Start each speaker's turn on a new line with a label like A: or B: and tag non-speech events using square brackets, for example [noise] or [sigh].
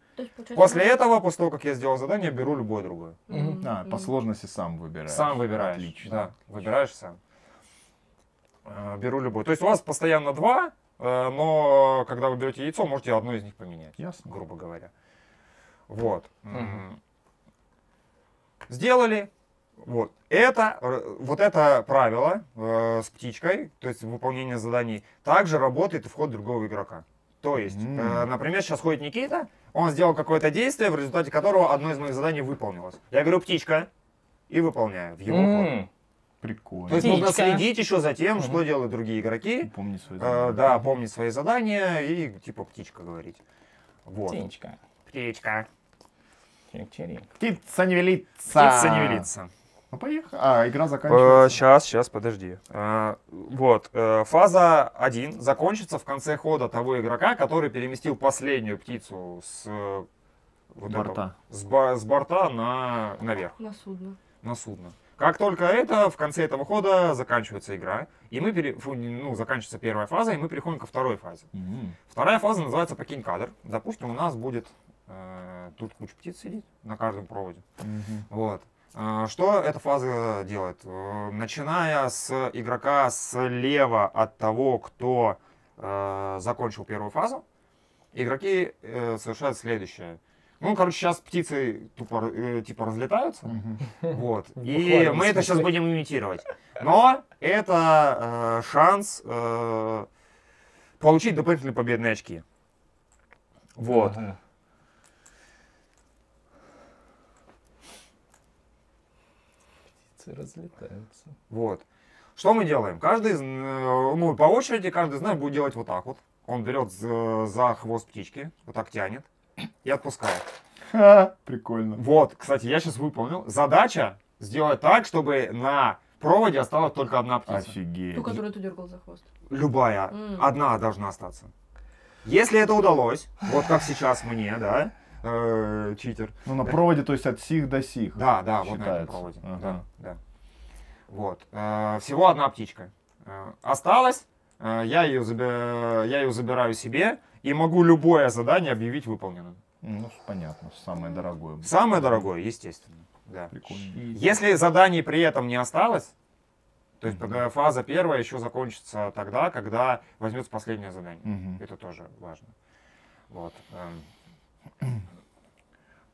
A: Есть,
B: После этого, после того, как я сделал задание, беру любое другое.
A: Мгм.
C: А, по сложности сам выбираешь.
B: Сам выбираешь.
C: Отлично.
B: Да, выбираешь сам. Э, Беру любой. То есть у вас постоянно два, э, но когда вы берете яйцо, можете одно из них поменять,
C: Ясно.
B: грубо говоря. Вот. М. Сделали. Вот. Это, э, вот это правило э, с птичкой, то есть выполнение заданий, также работает и в ход другого игрока. То есть,
C: М.
B: э, например, сейчас ходит Никита, он сделал какое-то действие, в результате которого одно из моих заданий выполнилось. Я говорю, птичка, и выполняю в его ход.
C: Прикольно.
B: То есть нужно следить еще за тем,
D: Мгм.
B: что делают другие игроки.
C: Помни свои
B: Э,
C: задания.
B: да, помнить свои задания и типа птичка говорить. Вот.
D: Птичка.
B: Птичка.
D: Чирик-чирик.
C: Птица не велится.
B: Птица не велится.
C: Ну поехали. А, игра заканчивается.
B: Сейчас, сейчас, подожди. Э, Вот, э, фаза 1 закончится в конце хода того игрока, который переместил последнюю птицу с э, вот этого-
C: Борта.
B: с, ба- с борта на, наверх,
A: На судно.
B: на судно. Как только это, в конце этого хода заканчивается игра, и мы пере, фу, ну, заканчивается первая фаза, и мы переходим ко второй фазе.
C: М.
B: Вторая фаза называется покинь кадр. Допустим, у нас будет э, тут куча птиц сидит на каждом проводе.
C: Мгм.
B: Вот. А, Что эта фаза делает? Э, Начиная с игрока слева от того, кто э, закончил первую фазу, игроки э, совершают следующее. Ну, короче, сейчас птицы тупо, э, типа разлетаются.
C: Мгм.
B: Вот. [laughs] И мы это сейчас будем имитировать. Но это э, шанс э, получить дополнительные победные очки. Вот.
D: Ага. Птицы разлетаются.
B: Вот. Что мы делаем? Каждый, э, ну, по очереди, каждый из нас будет делать вот так вот. Он берет за, за хвост птички, вот так тянет и отпускает.
C: Ха, Прикольно.
B: Вот, кстати, я сейчас выполнил. Задача сделать так, чтобы на проводе осталась только одна птица.
C: Офигеть.
A: Ту, которую ты дергал за хвост.
B: Любая.
A: М.
B: Одна должна остаться. Если это удалось, вот как сейчас мне, да, э, читер.
C: Ну, на проводе, то есть от сих до сих.
B: Да, да, вот на этом
C: считается.
B: проводе.
C: Ага.
B: Да, да. Вот. Э, всего одна птичка. Э, осталось. э, я, ее я ее забираю себе и могу любое задание объявить выполненным.
C: Ну, понятно, самое дорогое.
B: Самое дорогое, естественно. Да.
C: Прикольно.
B: Если заданий при этом не осталось, то есть э, фаза первая еще закончится тогда, когда возьмется последнее задание.
C: Мгм.
B: Это тоже важно. Вот. эм. [clears throat]